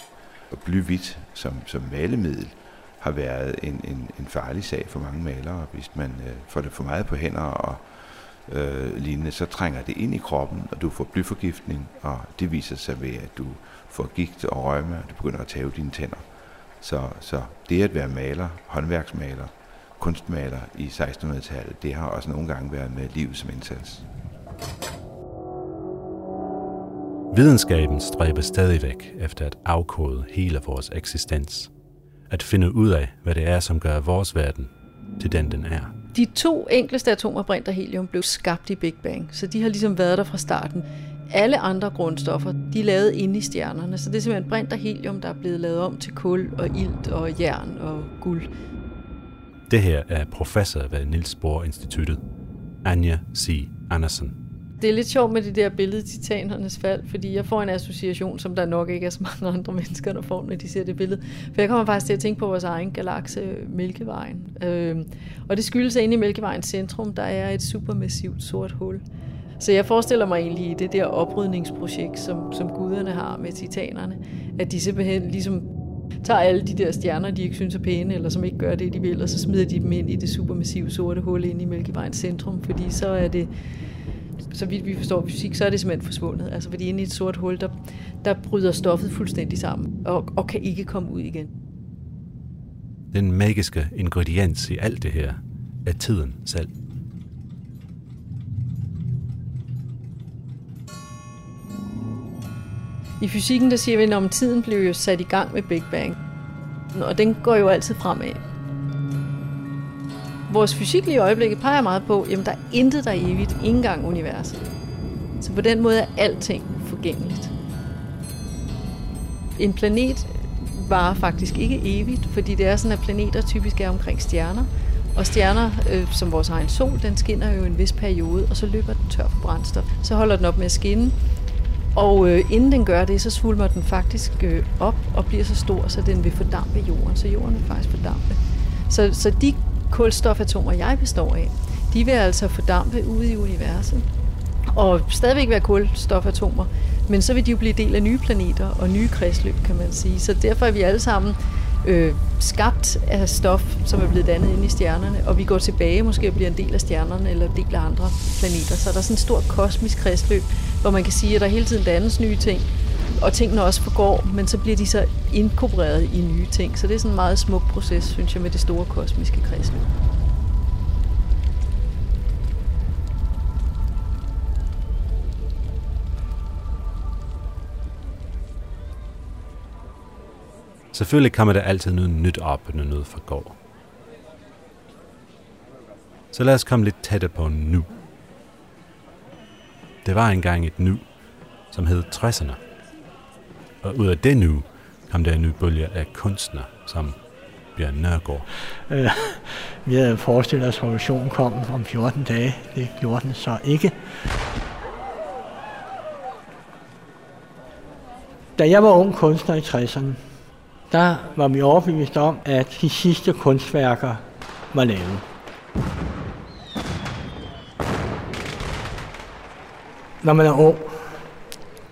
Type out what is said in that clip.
Og blyhvidt som, som malemiddel har været en, en, en farlig sag for mange malere. Hvis man øh, får det for meget på hænder og øh, lignende, så trænger det ind i kroppen, og du får blyforgiftning, og det viser sig ved, at du får gigt og rømme, og du begynder at tage dine tænder. Så, så det at være maler, håndværksmaler, kunstmaler i 1600-tallet, det har også nogle gange været med livet som indsats. Videnskaben stræber stadigvæk efter at afkode hele vores eksistens. At finde ud af, hvad det er, som gør vores verden til den, den er. De to enkleste atomer, brint og helium, blev skabt i Big Bang, så de har ligesom været der fra starten. Alle andre grundstoffer, de er lavet inde i stjernerne, så det er simpelthen brint og helium, der er blevet lavet om til kul og ilt og jern og guld. Det her er professor ved Niels Bohr Instituttet, Anja C. Andersen det er lidt sjovt med det der billede Titanernes fald, fordi jeg får en association, som der nok ikke er så mange andre mennesker, der får, når de ser det billede. For jeg kommer faktisk til at tænke på vores egen galakse, øh, Mælkevejen. Øh, og det skyldes, at inde i Mælkevejens centrum, der er et supermassivt sort hul. Så jeg forestiller mig egentlig i det der oprydningsprojekt, som, som guderne har med titanerne, at de simpelthen ligesom tager alle de der stjerner, de ikke synes er pæne, eller som ikke gør det, de vil, og så smider de dem ind i det supermassive sorte hul inde i Mælkevejens centrum, fordi så er det så vidt vi forstår fysik, så er det simpelthen forsvundet. Altså fordi inde i et sort hul, der, der bryder stoffet fuldstændig sammen og, og kan ikke komme ud igen. Den magiske ingrediens i alt det her er tiden selv. I fysikken der siger vi, at tiden blev jo sat i gang med Big Bang. Og den går jo altid fremad. Vores fysik lige i øjeblikket peger meget på, at der er intet, der er evigt, ikke engang universet. Så på den måde er alting forgængeligt. En planet varer faktisk ikke evigt, fordi det er sådan, at planeter typisk er omkring stjerner. Og stjerner, øh, som vores egen sol, den skinner jo en vis periode, og så løber den tør for brændstof. Så holder den op med at skinne, og øh, inden den gør det, så svulmer den faktisk øh, op og bliver så stor, så den vil fordampe jorden. Så jorden vil faktisk fordampe. Så, så de kulstofatomer, jeg består af, de vil altså fordampe ude i universet. Og stadigvæk være kulstofatomer, men så vil de jo blive del af nye planeter og nye kredsløb, kan man sige. Så derfor er vi alle sammen øh, skabt af stof, som er blevet dannet ind i stjernerne, og vi går tilbage måske og bliver en del af stjernerne eller en del af andre planeter. Så er der sådan et stort kosmisk kredsløb, hvor man kan sige, at der hele tiden dannes nye ting, og tingene også forgår, men så bliver de så inkorporeret i nye ting. Så det er sådan en meget smuk proces, synes jeg, med det store kosmiske kredsløb. Selvfølgelig kommer der altid noget nyt op, når noget forgår. Så lad os komme lidt tættere på nu. Det var engang et nu, som hed 60'erne. Og ud af det nu kom der en ny bølge af kunstner, som Bjørn Nørgaard. Øh, vi havde forestillet os, at revolutionen kom om 14 dage. Det gjorde den så ikke. Da jeg var ung kunstner i 60'erne, der var vi overbevist om, at de sidste kunstværker var lavet. Når man er ung,